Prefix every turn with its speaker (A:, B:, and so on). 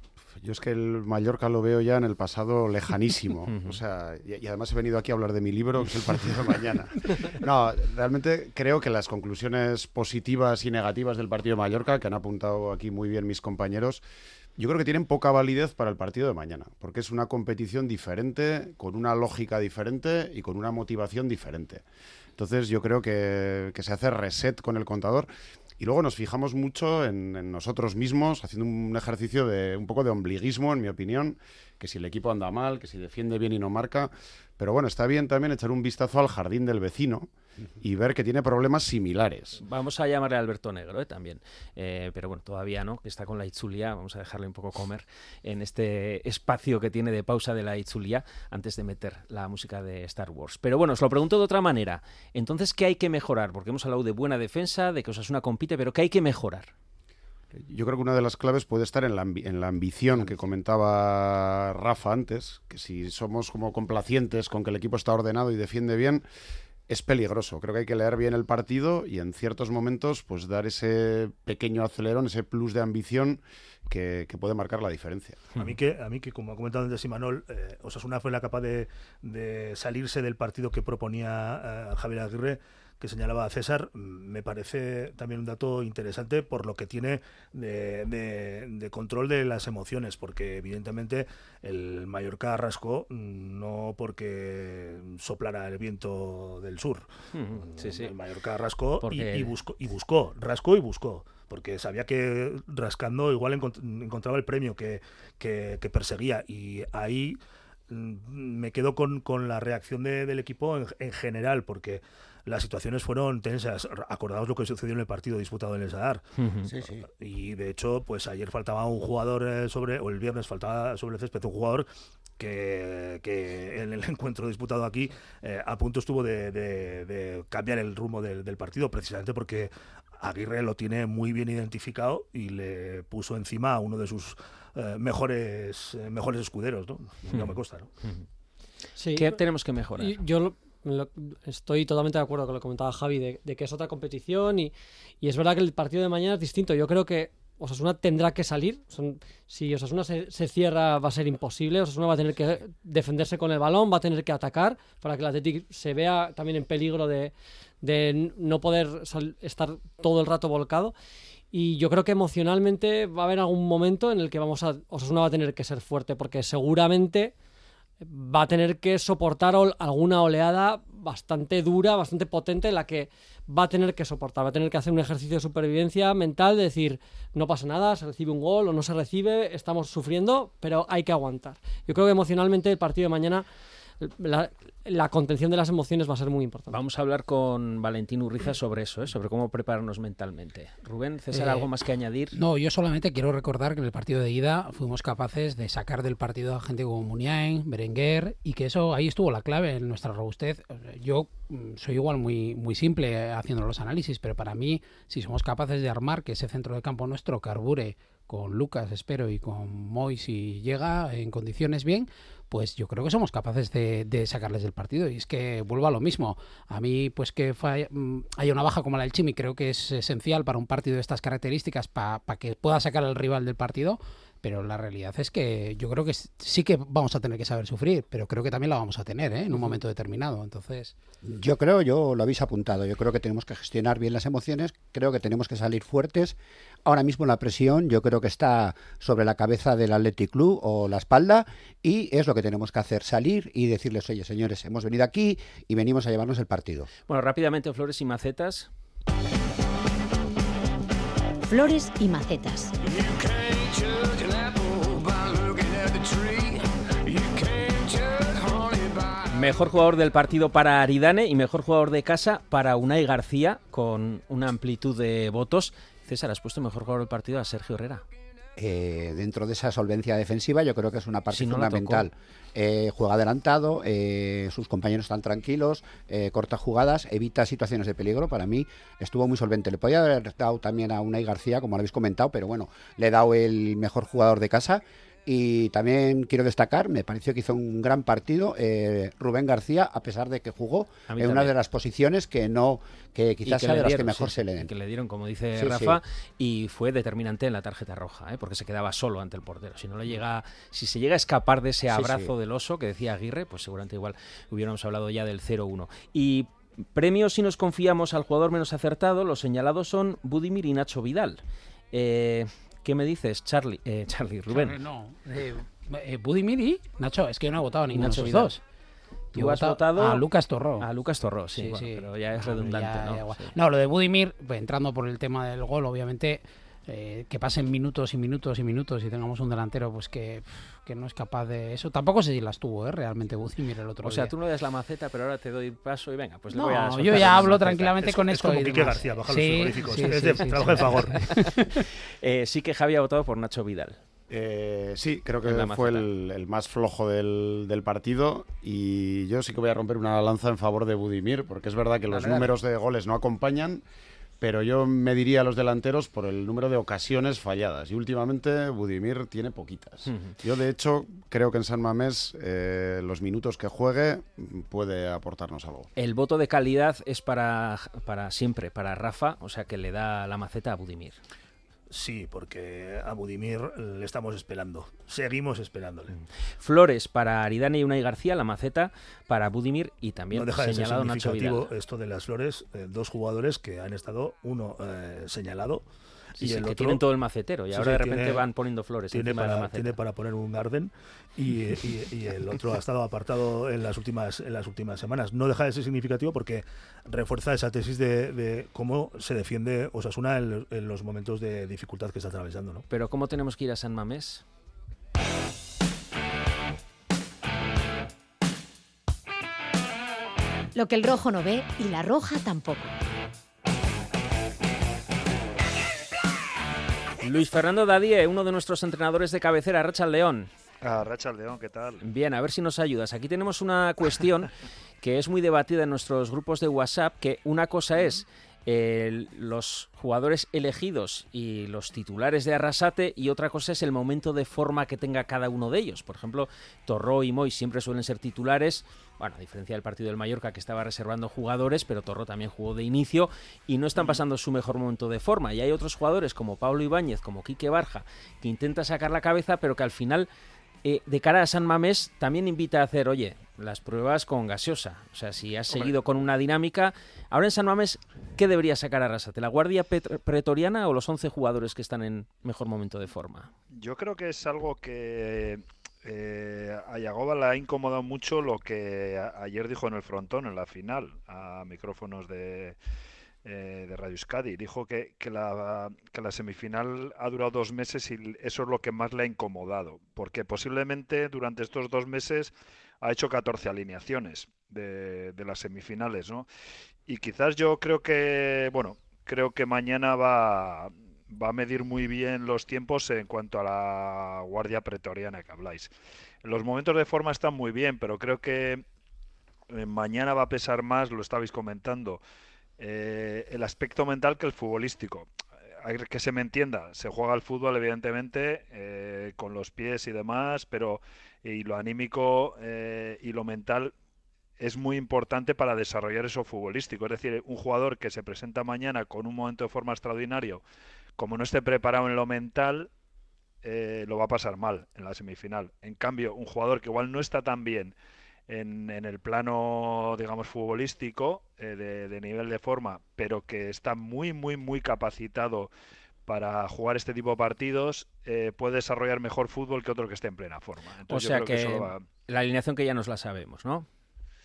A: Yo es que el Mallorca lo veo ya en el pasado lejanísimo. o sea, y, además he venido aquí a hablar de mi libro, que es el partido de mañana. No, realmente creo que las conclusiones positivas y negativas del partido de Mallorca, que han apuntado aquí muy bien mis compañeros, yo creo que tienen poca validez para el partido de mañana, porque es una competición diferente, con una lógica diferente y con una motivación diferente. Entonces yo creo que, que se hace reset con el contador y luego nos fijamos mucho en, nosotros mismos, haciendo un ejercicio de un poco de ombliguismo, en mi opinión, que si el equipo anda mal, que si defiende bien y no marca. Pero bueno, está bien también echar un vistazo al jardín del vecino y ver que tiene problemas similares.
B: Vamos a llamarle a Alberto Negro ¿eh? también, eh, pero bueno, todavía no, que está con la Itzulia, vamos a dejarle un poco comer en este espacio que tiene de pausa de la Itzulia antes de meter la música de Star Wars. Pero bueno, os lo pregunto de otra manera. Entonces, ¿qué hay que mejorar? Porque hemos hablado de buena defensa, de que Osasuna compite, pero ¿qué hay que mejorar?
A: Yo creo que una de las claves puede estar en la, en la, ambición que comentaba Rafa antes, que si somos como complacientes con que el equipo está ordenado y defiende bien, es peligroso. Creo que hay que leer bien el partido y en ciertos momentos pues dar ese pequeño acelerón, ese plus de ambición que, puede marcar la diferencia.
C: A mí que, a mí que como ha comentado antes Imanol, eh, Osasuna fue la capaz de, salirse del partido que proponía eh, Javier Aguirre que señalaba César me parece también un dato interesante por lo que tiene de, control de las emociones, porque evidentemente el Mallorca rascó no porque soplara el viento del sur. El Mallorca rascó y, buscó, y buscó, rascó y buscó porque sabía que rascando igual encontraba el premio que, que, perseguía y ahí mm, me quedo con, con la reacción del equipo en, general porque las situaciones fueron tensas. Acordaos lo que sucedió en el partido disputado en el Sadar. Y de hecho, pues ayer faltaba un jugador eh, sobre, o el viernes faltaba sobre el césped un jugador que, en el encuentro disputado aquí eh, a punto estuvo de, cambiar el rumbo del, partido, precisamente porque Aguirre lo tiene muy bien identificado y le puso encima a uno de sus eh, mejores, mejores escuderos, ¿no? No me consta, ¿no?
B: ¿Qué tenemos que mejorar?
D: Yo estoy totalmente de acuerdo con lo que comentaba Javi, de, que es otra competición y, es verdad que el partido de mañana es distinto. Yo creo que Osasuna tendrá que salir. si Osasuna se, se, cierra va a ser imposible. Osasuna va a tener que defenderse con el balón, va a tener que atacar para que el Athletic se vea también en peligro de, no poder estar todo el rato volcado. Y yo creo que emocionalmente va a haber algún momento en el que vamos a. Osasuna va a tener que ser fuerte, porque seguramente va a tener que soportar alguna oleada bastante dura, bastante potente, en la que va a tener que soportar, va a tener que hacer un ejercicio de supervivencia mental, de decir, no pasa nada, se recibe un gol o no se recibe, estamos sufriendo, pero hay que aguantar. Yo creo que emocionalmente el partido de mañana la, contención de las emociones va a ser muy importante.
B: Vamos a hablar con Valentín Urriza sobre eso, ¿eh? sobre cómo prepararnos mentalmente. Rubén, César, ¿algo eh, más que añadir?
E: No, yo solamente quiero recordar que en el partido de ida fuimos capaces de sacar del partido a gente como Muniain, Berenguer, y que eso ahí estuvo la clave en nuestra robustez. Yo mm, soy igual muy, muy simple haciendo los análisis, pero para mí, si somos capaces de armar que ese centro de campo nuestro carbure con Lucas, espero, y con Moy si llega en condiciones bien, pues yo creo que somos capaces de, sacarles del partido. Y es que vuelvo a lo mismo. A mí, pues que mm, haya una baja como la del Chimi, creo que es esencial para un partido de estas características, para que pueda sacar al rival del partido. Pero la realidad es que yo creo que sí que vamos a tener que saber sufrir, pero creo que también la vamos a tener ¿eh? en un momento determinado. Entonces,
F: yo creo, yo lo habéis apuntado, yo creo que tenemos que gestionar bien las emociones, creo que tenemos que salir fuertes. Ahora mismo la presión yo creo que está sobre la cabeza del Athletic Club o la espalda y es lo que tenemos que hacer, salir y decirles, oye señores, hemos venido aquí y venimos a llevarnos el partido.
B: Bueno, rápidamente, Flores y Macetas.
G: Flores y Macetas.
B: Mejor jugador del partido para Aridane y mejor jugador de casa para Unai García, con una amplitud de votos. César, has puesto mejor jugador del partido a Sergio Herrera.
F: Eh, dentro de esa solvencia defensiva yo creo que es una parte fundamental. Eh, juega adelantado, eh, sus compañeros están tranquilos, corta jugadas, evita situaciones de peligro. Para mí estuvo muy solvente. Le podía haber dado también a Unai García, como lo habéis comentado, pero bueno, le he dado el mejor jugador de casa y también quiero destacar, me pareció que hizo un gran partido eh, Rubén García, a pesar de que jugó en una de las posiciones que no, que quizás sea de las que mejor se le den.
B: Que le dieron, como dice Rafa, y fue determinante en la tarjeta roja, ¿eh? porque se quedaba solo ante el portero. Si no le llega, si se llega a escapar de ese abrazo del oso que decía Aguirre, pues seguramente igual hubiéramos hablado ya del 0-1. Y premios si nos confiamos al jugador menos acertado, los señalados son Budimir y Nacho Vidal. Eh, ¿Qué me dices, Charlie? Eh, Charlie, Rubén.
E: no. Eh, eh, Budimir y Nacho, es que yo no he votado ni Nacho de los dos.
B: Tú has votado
E: a Lucas Torró.
B: A Lucas Torró, sí, pero ya es redundante, ¿no?
E: no, lo de Budimir, pues, entrando por el tema del gol, obviamente eh, que pasen minutos y minutos y minutos y tengamos un delantero pues que, no es capaz de eso. Tampoco sé si las tuvo, ¿eh? Realmente Budimir el otro
B: O sea, tú no das la maceta, pero ahora te doy paso y venga, pues
E: le
B: voy a
E: yo ya hablo tranquilamente con esto.
C: Es como Quique García, baja sí, los Sí, es de trabajo de favor.
B: eh, sí que Javi ha votado por Nacho Vidal.
A: Eh, sí, creo que fue el, más flojo del, del, partido y yo sí que voy a romper una lanza en favor de Budimir porque es verdad que los números de goles no acompañan pero yo me diría a los delanteros por el número de ocasiones falladas. Y últimamente Budimir tiene poquitas. Yo, de hecho, creo que en San Mamés eh, los minutos que juegue puede aportarnos algo.
B: El voto de calidad es para, para siempre, para Rafa, o sea que le da la maceta a Budimir.
C: Sí, porque a Budimir le estamos esperando. Seguimos esperándole. Mm.
B: Flores para Aridane y Unai García, la maceta para Budimir y también no deja señalado de ser Nacho
C: Esto de las flores, eh, dos jugadores que han estado, uno eh, señalado
B: y el que tienen todo el macetero y ahora de repente van poniendo flores
C: tiene
B: para,
C: Tiene para poner un garden y, el otro ha estado apartado en las últimas en las últimas semanas. No deja de ser significativo porque refuerza esa tesis de, cómo se defiende Osasuna en, en, los momentos de dificultad que está atravesando. ¿no?
B: Pero ¿cómo tenemos que ir a San Mamés?
G: Lo que el rojo no ve y la roja tampoco.
B: Luis Fernando Dadie, uno de nuestros entrenadores de cabecera, Racha León.
H: Ah, Racha León, ¿qué tal?
B: Bien, a ver si nos ayudas. Aquí tenemos una cuestión que es muy debatida en nuestros grupos de WhatsApp, que una cosa es los jugadores elegidos y los titulares de Arrasate y otra cosa es el momento de forma que tenga cada uno de ellos. Por ejemplo, Torró y Moy siempre suelen ser titulares, bueno, a diferencia del partido del Mallorca que estaba reservando jugadores, pero Torró también jugó de inicio y no están pasando su mejor momento de forma. Y hay otros jugadores como Pablo Ibáñez, como Quique Barja, que intenta sacar la cabeza, pero que al final Eh, de cara a San Mamés, también invita a hacer, oye, las pruebas con gaseosa. O sea, si has seguido con una dinámica. Ahora en San Mamés, ¿qué debería sacar Arrasate? ¿La Guardia Pretoriana o los 11 jugadores que están en mejor momento de forma?
H: Yo creo que es algo que eh, a Yagoba le ha incomodado mucho lo que ayer dijo en el frontón, en la final, a micrófonos de, eh, de Radio Euskadi. Dijo que, que, la, que la semifinal ha durado dos meses y eso es lo que más le ha incomodado, porque posiblemente durante estos dos meses ha hecho 14 alineaciones de, de las semifinales, ¿no? Y quizás yo creo que, bueno, creo que mañana va, va a medir muy bien los tiempos en cuanto a la guardia pretoriana que habláis. Los momentos de forma están muy bien, pero creo que eh, mañana va a pesar más, lo estabais comentando, eh, el aspecto mental que el futbolístico. Hay que se me entienda, se juega al fútbol evidentemente eh, con los pies y demás, pero y lo anímico y lo mental es muy importante para desarrollar eso futbolístico. Es decir, un jugador que se presenta mañana con un momento de forma extraordinario, como no esté preparado en lo mental, eh, lo va a pasar mal en la semifinal. En cambio, un jugador que igual no está tan bien en, el plano, digamos, futbolístico, eh, de, nivel de forma, pero que está muy, muy, muy capacitado para jugar este tipo de partidos, eh, puede desarrollar mejor fútbol que otro que esté en plena forma.
B: o sea que, la alineación que ya nos la sabemos, ¿no?